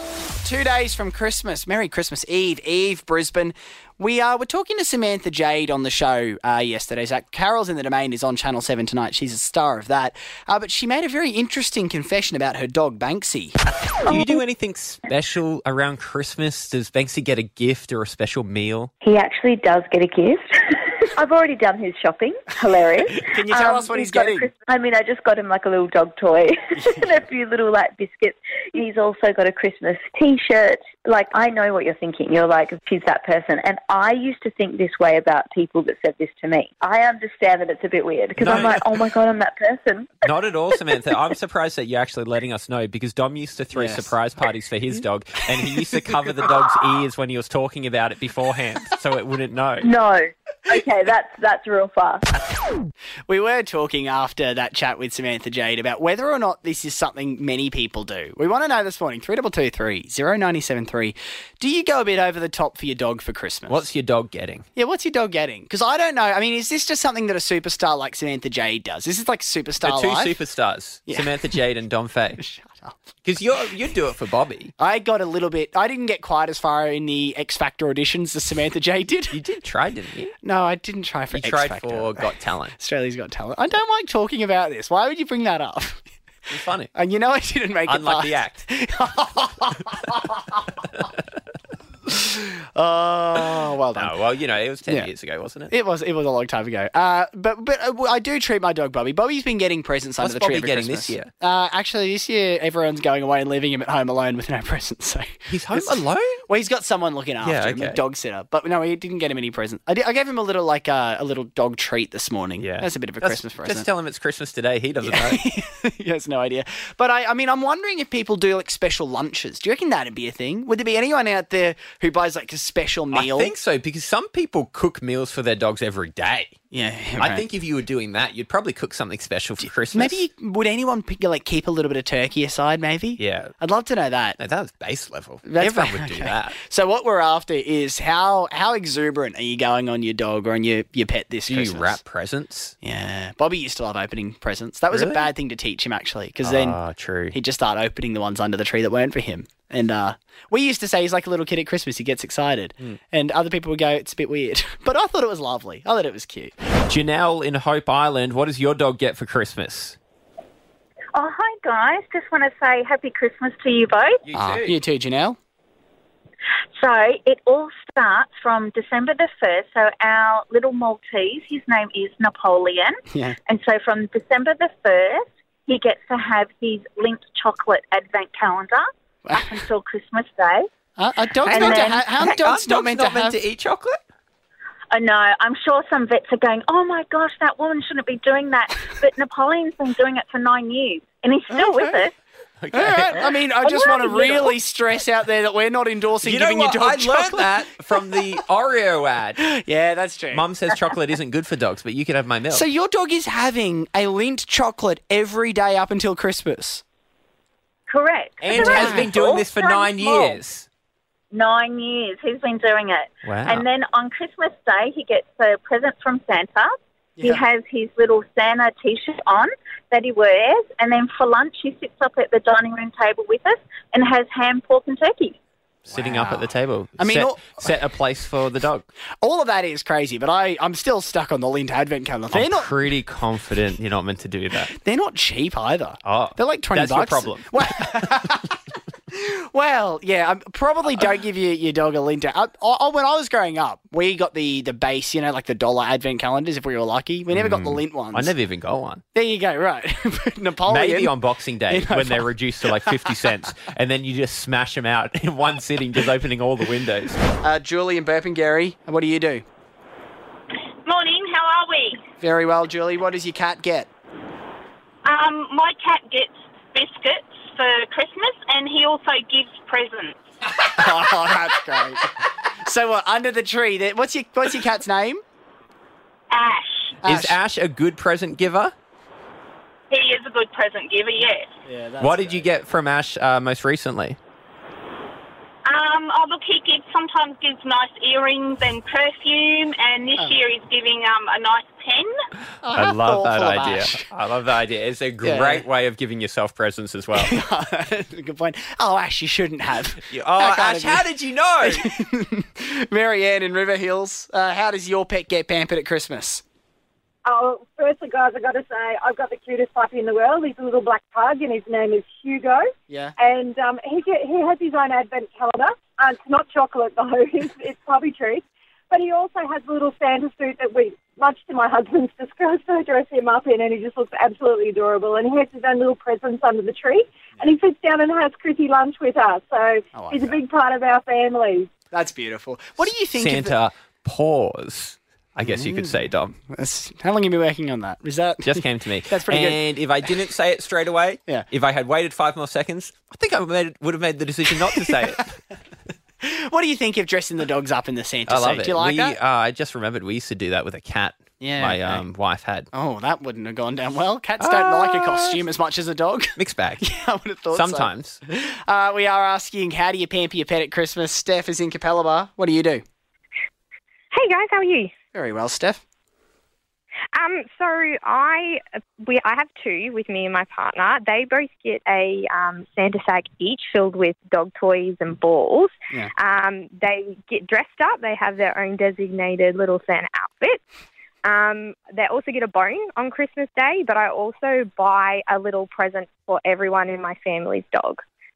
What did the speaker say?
Two days from Christmas. Merry Christmas Eve, Eve, Brisbane. We are we're talking to Samantha Jade on the show uh, yesterday. Zach Carol's in the Domain is on Channel 7 tonight. She's a star of that. Uh, but she made a very interesting confession about her dog, Banksy. Do you do anything special around Christmas? Does Banksy get a gift or a special meal? He actually does get a gift. I've already done his shopping. Hilarious. Um, Can you tell us what he's got a getting? Christ- I mean, I just got him like a little dog toy and a few little like biscuits. He's also got a Christmas T-shirt. Like, I know what you're thinking. You're like, she's that person. And I used to think this way about people that said this to me. I understand that it's a bit weird because No. I'm like, oh my god, I'm that person. Not at all, Samantha. I'm surprised that you're actually letting us know because Dom used to throw Yes. surprise parties for his dog and he used to cover the dog's ears when he was talking about it beforehand so it wouldn't know. No. Okay, that's that's real far. We were talking after that chat with Samantha Jade about whether or not this is something many people do. We want to know this morning, 3223 0973. Do you go a bit over the top for your dog for Christmas? What's your dog getting? Yeah, what's your dog getting? Because I don't know. I mean, is this just something that a superstar like Samantha Jade does? This is like The superstar two life. superstars, Yeah. Samantha Jade and Dom Faye. Shut up. Because you'd do it for Bobby. I got a little bit. I didn't get quite as far in the X Factor auditions as Samantha Jade You did. did try, didn't you? No, I didn't try for You X tried Factor. for Got Talent. Australia's Got Talent. I don't like talking about this. Why would you bring that up? It was funny. And you know I didn't make Unlucky it. past- act. Oh, well done. No, well, you know, it was 10 Yeah. years ago, wasn't it? It was it was a long time ago. Uh, but but uh, I do treat my dog Bobby. Bobby's been getting presents What's under the tree Bobby every getting Christmas. this year? Uh, actually, this year everyone's going away and leaving him at home alone with no presents. So He's home it's- alone? Well, he's got someone looking after Yeah, him, a okay. dog sitter. But no, he didn't get him any presents. I, did, I gave him a little like uh, a little dog treat this morning. that's a bit of a Just- Christmas present. Just tell him it's Christmas today. He doesn't know. he has no idea. But I, I mean, I'm wondering if people do like special lunches. Do you reckon that'd be a thing? Would there be anyone out there who buys like a special meal? I think so because some people cook meals for their dogs every day. Yeah, I right. think if you were doing that, you'd probably cook something special for Christmas. Maybe you- would anyone pick, like keep a little bit of turkey aside? Maybe. Yeah. I'd love to know that. No, that was base level. That's Everyone fine. would do Okay. that. So what we're after is how how exuberant are you going on your dog or on your, your pet this Do Christmas? you wrap presents? Yeah, Bobby used to love opening presents. That was a Really? bad thing to teach him actually, because then Ah, true. he'd just start opening the ones under the tree that weren't for him. And uh, we used to say he's like a little kid at Christmas. He gets excited, Hmm. and other people would go, "It's a bit weird," but I thought it was lovely. I thought it was cute. Janelle in Hope Island, what does your dog get for Christmas? Oh, hi guys. Just want to say happy Christmas to you both. Ah, you too, Janelle. So it all starts from December the 1st. So our little Maltese, his name is Napoleon. Yeah. And so from December the 1st, he gets to have his linked chocolate advent calendar up until Christmas Day. Uh, a dog's And not to then- ha- how dogs not meant to have. eat chocolate? I know, I'm sure some vets are going, oh my gosh, that woman shouldn't be doing that. But Napoleon's been doing it for nine years and he's still with Okay. it. All right. I mean, I just want to really stress out there that we're not endorsing You know giving what? your dog I chocolate. learned that from the Oreo ad. Yeah, that's true. Mum says chocolate isn't good for dogs, but you can have my milk. So your dog is having a lint chocolate every day up until Christmas. Correct. and Correct. has been doing this for All nine time small. years. Nine years. He's been doing it. Wow. And then on Christmas Day, he gets a present from Santa. He Yeah. has his little Santa t shirt on that he wears. And then for lunch, he sits up at the dining room table with us and has ham, pork, and turkey. Sitting up at the table. I mean, set, all- set a place for the dog. All of that is crazy, but I, I'm still stuck on the lint advent calendar. They're I'm not pretty confident you're not meant to do that. They're not cheap either. Oh, they're like twenty that's your bucks. problem. Well, well, yeah, um, probably don't give your, your dog a linter. I, I, when I was growing up, we got the the base, you know, like the dollar advent calendars. If we were lucky, we never got the lint ones. Mm. I never even got one. There you go. Right, Napoleon. Maybe on Boxing Day Oh, You know, when they're reduced to like 50 cents and then you just smash them out in one sitting, just opening all the windows. uh, Julie and Burpengary. What do you do? Morning, how are we? Very well, Julie. What does your cat get? Um, my cat gets biscuits for Christmas and he also gives presents. oh, that's great. So what? Under the tree. There, what's your What's your cat's name? Ash, Is Ash a good present giver? he is a good present giver, yes. Yeah, what did you get from Ash uh, most recently? Um, oh, look, he gives, sometimes gives nice earrings and perfume, and this year he's giving um, a nice pen I love that Thoughtful of idea. Oh, Ash. I love that idea. It's a Yeah. great way of giving yourself presents as well. Good point. Oh, Ash, you shouldn't have. You- oh, I can't Ash, agree. how did you know? Mary Ann in River Hills, uh, how does your pet get pampered at Christmas? Oh, firstly, guys, I've got to say, I've got the cutest puppy in the world. He's a little black pug, and his name is Hugo. Yeah. And um, he get, he has his own advent calendar. Uh, it's not chocolate, though. It's, it's probably truth. But he also has a little Santa suit that we, much to my husband's disgust, I dress him up in, and he just looks absolutely adorable. And he has his own little presents under the tree. And he sits down and has Chrissy lunch with us. So I like he's that. a big part of our family. That's beautiful. What do you think? of the- Santa, pause. I guess you could Mm. say, Dom. That's- how long have you been working on that? Is that Just came to me. That's pretty good. And if I didn't say it straight away, Yeah. if I had waited five more seconds, I think I made, would have made the decision not to say it. What do you think of dressing the dogs up in the Santa I love suit? it. Do you like we, that? Uh, I just remembered we used to do that with a cat. Yeah, my okay. um, wife had Oh, that wouldn't have gone down well. Cats don't like a costume as much as a dog. mixed bag. I would have thought so. Uh, Sometimes Uh, we are asking, how do you pamper your pet at Christmas? Steph is in Capella Bar. What do you do? Hey guys, how are you? Very well, Steph. Um, so I we I have two with me and my partner. They both get a um, Santa sack each filled with dog toys and balls. Yeah. Um, they get dressed up. They have their own designated little Santa outfit. Um, they also get a bone on Christmas Day, but I also buy a little present for everyone in my family's dog.